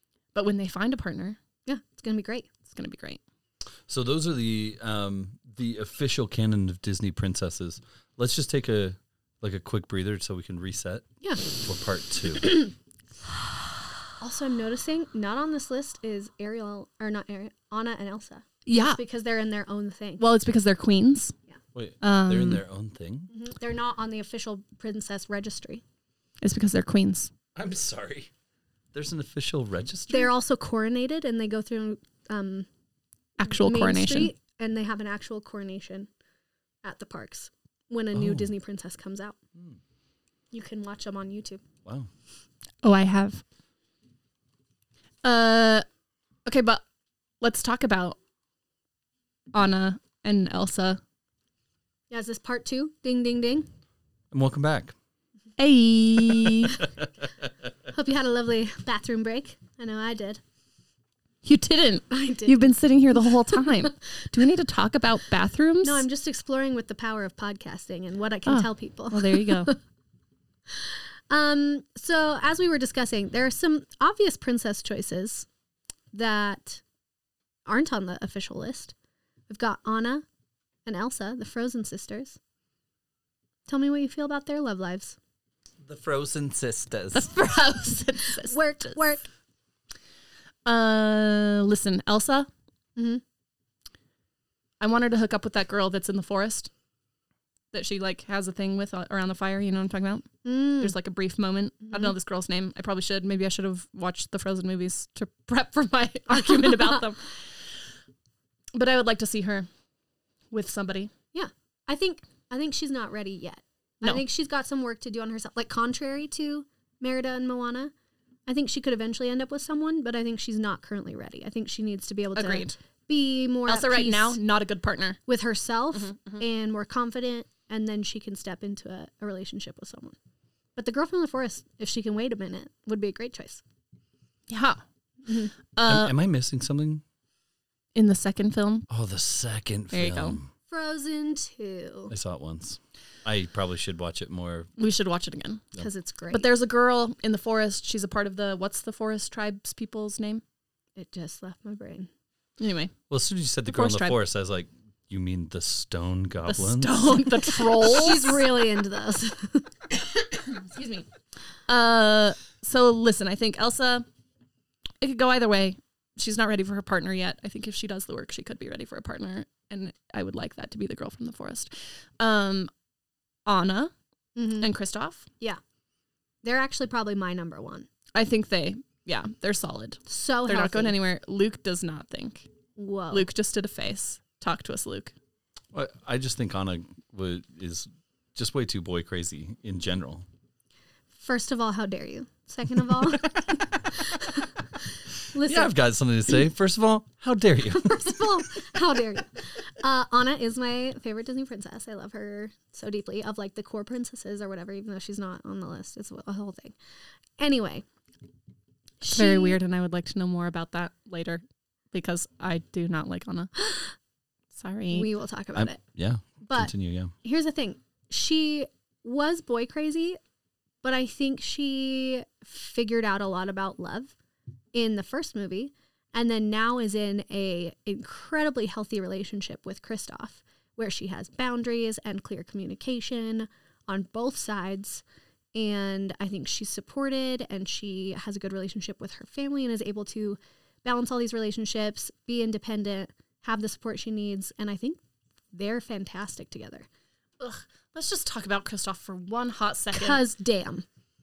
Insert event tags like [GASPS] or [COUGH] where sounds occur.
But when they find a partner, yeah it's gonna be great it's going to be great. So those are the um, the official canon of Disney princesses. Let's just take a like a quick breather so we can reset yeah for part two. also i'm noticing not on this list is ariel or not ariel anna and elsa Yeah. because they're in their own thing Well, it's because they're queens. Um, Wait, they're in their own thing. Mhm. they're not on the official princess registry It's because they're queens. I'm sorry. There's an official registry. they're also coronated and they go through um, Actual Main coronation. Street, and they have an actual coronation at the parks when a new Oh. Disney princess comes out. You can watch them on YouTube. Wow. Oh, I have. Uh, okay, but let's talk about Anna and Elsa. Yeah, is this part two? Ding, ding, ding. And welcome back. [LAUGHS] Hey, Hope you had a lovely bathroom break. I know I did. you didn't. I did. You've been sitting here the whole [LAUGHS] time. Do we need to talk about bathrooms? no, I'm just exploring with the power of podcasting and what I can Oh. tell people. Well, there you [LAUGHS] go. Um, so as we were discussing, there are some obvious princess choices that aren't on the official list. We've got Anna and Elsa, the Frozen sisters. Tell me what you feel about their love lives. The Frozen Sisters. Frozen. Work, work. Uh, listen, Elsa. Mhm. I want her to hook up with that girl that's in the forest. That she like has a thing with uh, around the fire. You know what I'm talking about? Mm. Mm-hmm. There's like a brief moment. I don't know this girl's name. I probably should. Maybe I should have watched the Frozen movies to [LAUGHS] prep for my argument about [LAUGHS] them. But I would like to see her with somebody. Yeah, I think I think she's not ready yet. I No. think she's got some work to do on herself. Like contrary to Merida and Moana, I think she could eventually end up with someone, but I think she's not currently ready. I think she needs to be able to Agreed. be more Elsa at right peace now, not a good partner. with herself and more confident, and then she can step into a, a relationship with someone. But the girl from the forest, if she can wait a minute, would be a great choice. Yeah. Am- Uh, am, I missing something? in the second film, Oh, the second There you go. film. Frozen two I saw it once. I probably should watch it more. Mm. we should watch it again. because it's great. But there's a girl in the forest. She's a part of the what's the forest tribes people's name? it just left my brain. Anyway, Well, as soon as you said the, The girl in Forest the Tribe. forest, I was like, you mean the stone the goblins? stone, [LAUGHS] the troll. She's really into [LAUGHS] those. Excuse me. Uh, so listen, I think Elsa, it could go either way. She's not ready for her partner yet. I think if she does the work, she could be ready for a partner, and I would like that to be the girl from the forest. Um, Anna Mhm. and Kristoff, Yeah, they're actually probably my number one. I think they, yeah, they're solid. So they're not healthy. going anywhere. Luke does not think. Whoa, Luke just did a face. Talk to us, Luke. I- I just think Anna wa- is just way too boy crazy in general. First of all, how dare you? Second of all, [LAUGHS] [LAUGHS] listen. Yeah, I've got something [LAUGHS] to say. First of all, how dare you? First of all, how dare you? Uh, Anna is my favorite Disney princess. I love her so deeply, of like the core princesses or whatever, even though she's not on the list. It's a whole thing. Anyway, It's very she- weird, and I would like to know more about that later because I do not like [GASPS] Anna. Sorry. We will talk about I'm- it. yeah, But continue. Yeah, here's the thing she was boy crazy, but I think she figured out a lot about love in the first movie and then now is in a incredibly healthy relationship with Kristoff where she has boundaries and clear communication on both sides and I think she's supported and she has a good relationship with her family and is able to balance all these relationships, be independent, have the support she needs and I think they're fantastic together. Ugh, let's just talk about Kristoff for one hot second. Cuz damn.